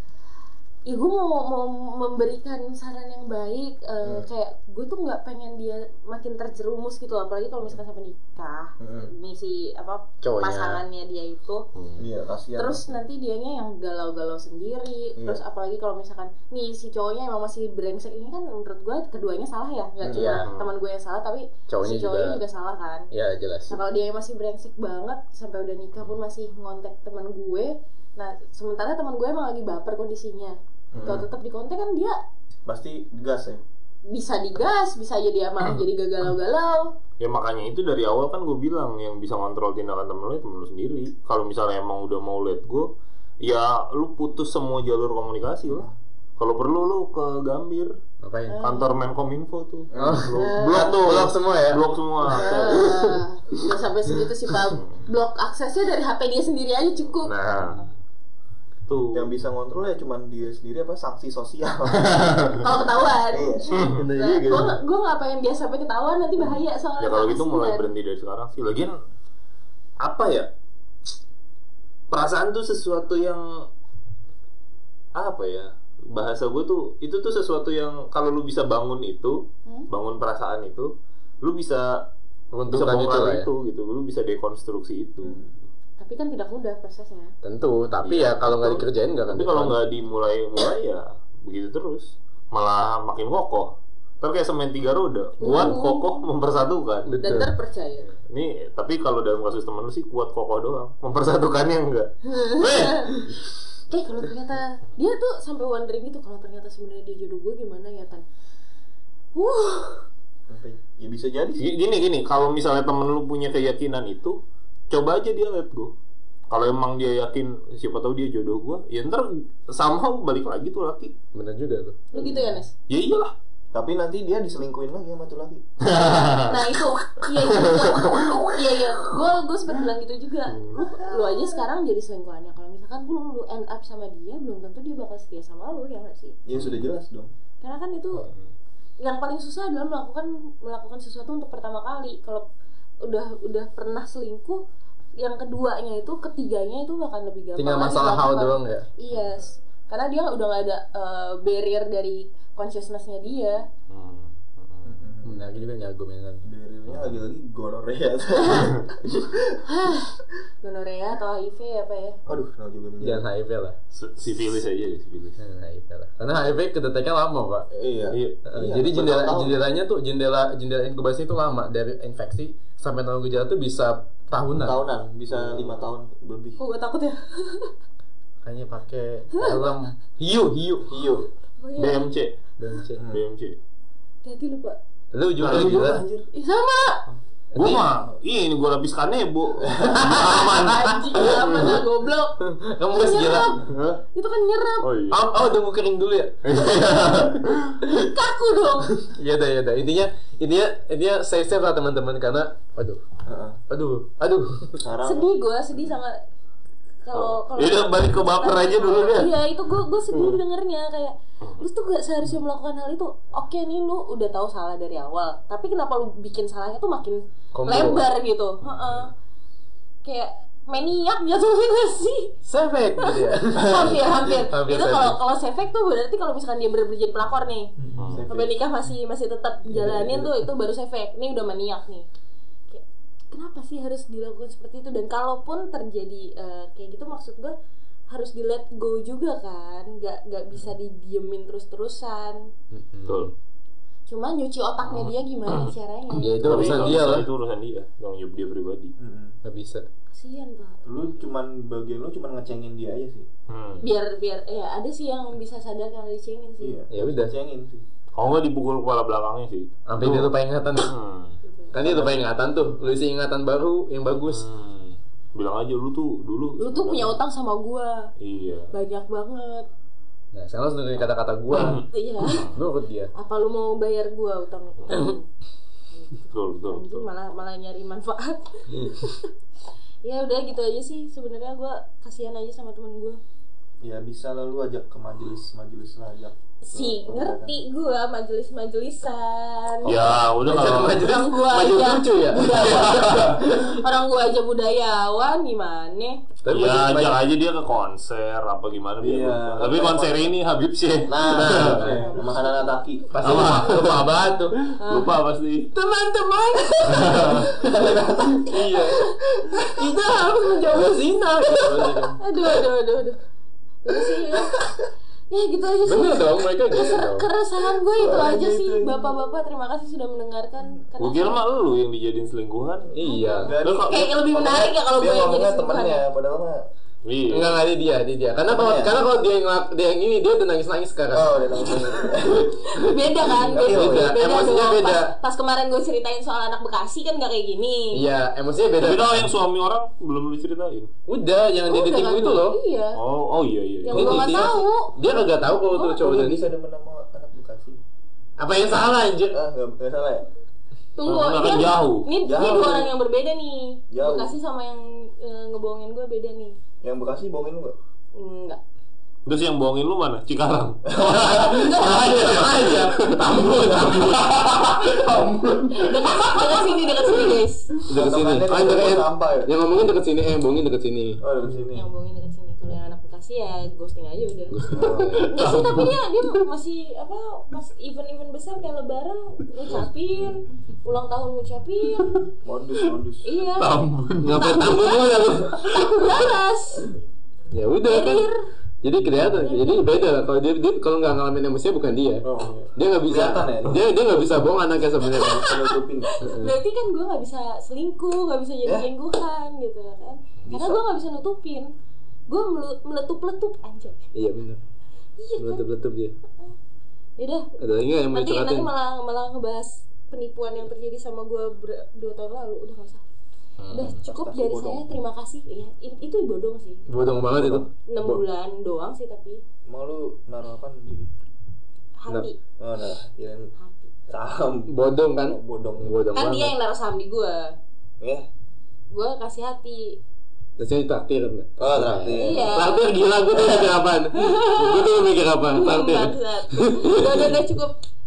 Ya gue mau, mau memberikan saran yang baik eh, Hmm. Kayak gue tuh gak pengen dia makin terjerumus gitu Apalagi kalau misalkan sampai nikah Ini si apa Hmm. Cowoknya. pasangannya dia itu iya kasihan terus nanti dianya yang galau-galau sendiri Iya. terus apalagi kalau misalkan nih si cowoknya emang masih brengsek ini kan menurut gue keduanya salah ya nggak cuma Iya. teman gue yang salah tapi Cowoknya si cowoknya juga. juga. salah kan Ya jelas. nah kalau dia yang masih brengsek banget sampai udah nikah pun masih ngontek teman gue nah sementara teman gue emang lagi baper kondisinya Hmm. Hmm. kalau tetap dikontek kan dia pasti gas ya bisa digas bisa aja dia malah jadi gak galau-galau Ya makanya itu dari awal kan gue bilang yang bisa ngontrol tindakan temen lu ya temen lu sendiri. Kalau misalnya emang udah mau let go, ya lu putus semua jalur komunikasi lah. Kalau perlu lu ke Gambir, Ngapain? kantor Menkominfo tuh. Oh, Lu Nah, blok tuh, blok semua ya. blok semua. Ah, nggak sampai segitu sih pak blok aksesnya dari HP dia sendiri aja cukup Nah. Tuh. yang bisa ngontrol ya cuman dia sendiri apa sanksi sosial kalau ketahuan Hmm. Bener juga. gue gue nggak pengen dia sampai ketahuan nanti bahaya Iya, gitu. soalnya ya kalau gitu kasihan. mulai berhenti dari sekarang sih lagian apa ya perasaan tuh sesuatu yang apa ya bahasa gue tuh itu tuh sesuatu yang kalau lu bisa bangun itu Hmm? bangun perasaan itu lu bisa bisa Menguntungkan itu bongkar lah itu, ya. Hmm. gitu lu bisa dekonstruksi itu tapi kan tidak mudah prosesnya Tentu, tapi ya kalau nggak dikerjain nggak akan. tapi kalau nggak dimulai mulai ya begitu terus malah makin kokoh Ntar kayak semen tiga roda kuat Uh. kokoh mempersatukan dan betul. terpercaya Ini tapi kalau dalam kasus temen lu sih kuat kokoh doang, mempersatukannya enggak. Weh, eh kalau ternyata dia tuh sampai wondering gitu kalau ternyata sebenarnya dia jodoh gue gimana ya tan Wuh, ya bisa jadi G- sih gini gini, kalau misalnya temen lu punya keyakinan itu, coba aja dia let go. Kalau emang dia yakin siapa tahu dia jodoh gua, ya ntar sama balik lagi tuh laki. Bener juga tuh. lu gitu ya Nes? Ya iyalah. tapi nanti dia diselingkuin lagi sama tuh lagi Ah. Nah itu, iya iya, iya. iya iya. Gue gue Hmm. sempat bilang gitu juga. Lu, lu aja sekarang jadi selingkuhannya. Kalau misalkan pun lu end up sama dia, belum tentu dia bakal setia sama lu ya nggak sih? ya sudah jelas dong Karena kan itu yang paling susah adalah melakukan melakukan sesuatu untuk pertama kali kalau udah udah pernah selingkuh yang keduanya itu ketiganya itu bahkan lebih gampang Tinggal lagi masalah how dilakukan. doang ya. yes karena dia udah nggak ada eh, barrier dari consciousnessnya dia Hmm. Nah, gitu kan ya argumennya. Barriernya lagi-lagi gonorrhea gonorrhea atau HIV ya apa ya aduh kenapa juga Iya. menjadi Jangan HIV lah. Si- Sifilis aja ya, deh, sifilis. Jangan HIV lah. Karena HIV kedetekannya lama, Pak. iya Iya. Eh, Iya, Jadi jendela bertahun-tahun. jendelanya tuh jendela jendela inkubasi itu lama dari infeksi sampai tahun gejala tuh bisa tahunan. tahunan bisa lima tahun lebih kok gue takut ya Makanya pakai helm hiu hiu hiu Oh iya, BMC, dan c- BMC. hati lupa Lu juga Nah, lu gitu kan? gila. anjir. Ih sama Gue mah, ini gue lapis kanebo. Anjing, apa tuh goblok? Kamu gak segila. Itu kan nyerap. Oh iya. Oh, oh, udah mau kering dulu ya? Kaku dong. ya udah, ya udah. Intinya, intinya, intinya safe safe lah teman-teman karena, aduh, Heeh. aduh, aduh. Sekarang Sedih gue, sedih sama kalau kalau Yaudah, Oh. Iya, balik ke baper aja dulu deh. Hmm. Iya, itu gue gue sedih dengernya kayak lu tuh gak seharusnya melakukan hal itu. Oke nih lu udah tahu salah dari awal, tapi kenapa lu bikin salahnya tuh makin Kompor. lebar gitu? Heeh. Kayak maniak jatuhnya gak sih? Sefek gitu ya. hampir, hampir. Hampir itu safe. kalau kalau sefek tuh berarti kalau misalkan dia bener-bener jadi pelakor nih, sampai nikah masih masih tetap jalanin tuh itu baru sefek. Ini udah maniak nih. Kayak, Kenapa sih harus dilakukan seperti itu? Dan kalaupun terjadi eh, kayak gitu maksud gue harus di let go juga kan, nggak nggak bisa didiemin terus-terusan. Betul. Cuma nyuci otaknya dia gimana caranya? Ya itu Tapi urusan nggak dia bisa, lah. Itu urusan dia, tanggung jawab dia pribadi. Gak bisa. Kasian pak. lu cuman bagian lu cuman ngecengin dia aja sih. Hmm. Biar biar ya ada sih yang bisa sadar karena dicengin sih. Iya. Ya udah. Ngecengin sih. Kalau nggak dipukul kepala belakangnya sih. Sampai dia lupa ingatan. Hmm. Kan dia lupa ingatan tuh. Lu isi ingatan baru yang bagus. Hmm. Bilang aja lu tuh dulu. Lu tuh punya utang sama gua Iya. banyak banget. Nah, sekarang harus dengerin kata-kata gua. Iya. Nurut dia. apa lu mau bayar gua utang utang Betul, betul, anjing betul. malah malah nyari manfaat ya udah gitu aja sih sebenarnya gua kasihan aja sama temen gua Ya bisa lah lu ajak ke majelis majelis lah ajak. si Oh, ngerti gua majelis majelisan Ya, udah kalau Iya. Majelis orang gua Oh, iya. majelis aja lucu ya? budaya orang gua aja budayawan gimana Tapi ya majelis ajak banyak- aja dia ke konser apa gimana biar Iya. lupa. Tapi konser ini ya. Habib sih. Nah, makanan ataki. pasti lupa, lupa banget tuh. lupa pasti. teman-teman iya. Kita harus menjaga zina. iya. aduh aduh aduh aduh udah sih ya. ya gitu aja sih Bener dong mereka gitu Keser- dong. keresahan gue itu aja sih bapak-bapak terima kasih sudah mendengarkan karena Gue kira mah lu yang dijadiin selingkuhan. Iya. Lu kok kayak lebih menarik ya kalau gue Dia yang jadi ngomongnya selingkuhan temennya, padahal mah Iya. Enggak enggak ini dia, ini dia. Karena kalau Iya. karena kalau dia yang ngel- dia yang ini dia udah nangis-nangis sekarang. Oh, udah tahu. beda kan beda, beda. Emosinya dong. beda. Pas, pas kemarin gue ceritain soal anak Bekasi kan gak kayak gini Iya, emosinya beda. Tapi tau yang suami orang belum lu ceritain. Udah, jangan Udah didetik kan? itu loh. iya Oh, oh iya iya. yang Ini gue gak dia- tahu Oh. Dia kagak tahu kalau tuh cowok Lu dan bisa demen sama anak Bekasi. apa yang salah anjir. Oh. Ah, enggak enggak salah ya? tunggu Nah, ini, kan jauh. ini, ini Jauh. dua orang yang berbeda nih Jauh. Bekasi sama yang eh, ngebohongin gue beda nih Yang Bekasi bohongin lu enggak? enggak Terus yang bohongin lu mana? Cikarang. Sama aja, sama aja. Tambun, tambun. Tambun. dekat dekat sini dekat sini guys Dekat sini. Potongannya Ah, dekat- tuh sampah ya. Yang ngomongin dekat sini, eh bohongin dekat sini. Oh, dari sini. yang bohongin dekat sini kalau yang anak Bekasi ya ghosting aja udah Enggak sih tapi dia dia masih apa pas event-event besar kayak lebaran ngucapin ulang tahun ngucapin Modus, modus. iya Ngapain tambun lu ya lu? balas Ya udah kan. Iya. Jadi kelihatan, jadi beda. Kalau dia, dia kalau nggak ngalamin emosinya bukan dia. Oh, iya. Dia nggak bisa, Kelihatan ya, dia? dia dia nggak bisa bohong anaknya sebenarnya. Nutupin. berarti kan gue nggak bisa selingkuh nggak bisa jadi selingkuhan gitu ya kan karena gue nggak Eh. bisa nutupin gue meletup-letup anjir Iya benar. iya kan Meletup-letup dia. yaudah Ada lagi nggak yang mau nanti nanti dicuratin? malah malah ngebahas penipuan yang terjadi sama gue dua tahun lalu udah nggak usah udah cukup dari saya terima kasih iya i- itu bodong sih Bodong banget itu. enam bulan doang sih tapi Emang lu naruh apa di? hati Oh, nah, kirain hati saham Bodong kan? bodong. Bodong kan dia banget. yang naruh saham di gua Ya. gua kasih hati Terus dia traktir kan? Oh, traktir. iya Traktir gila, gue tuh mikir apaan? Gue tuh mikir apaan? Traktir. Bangsat. udah udah udah cukup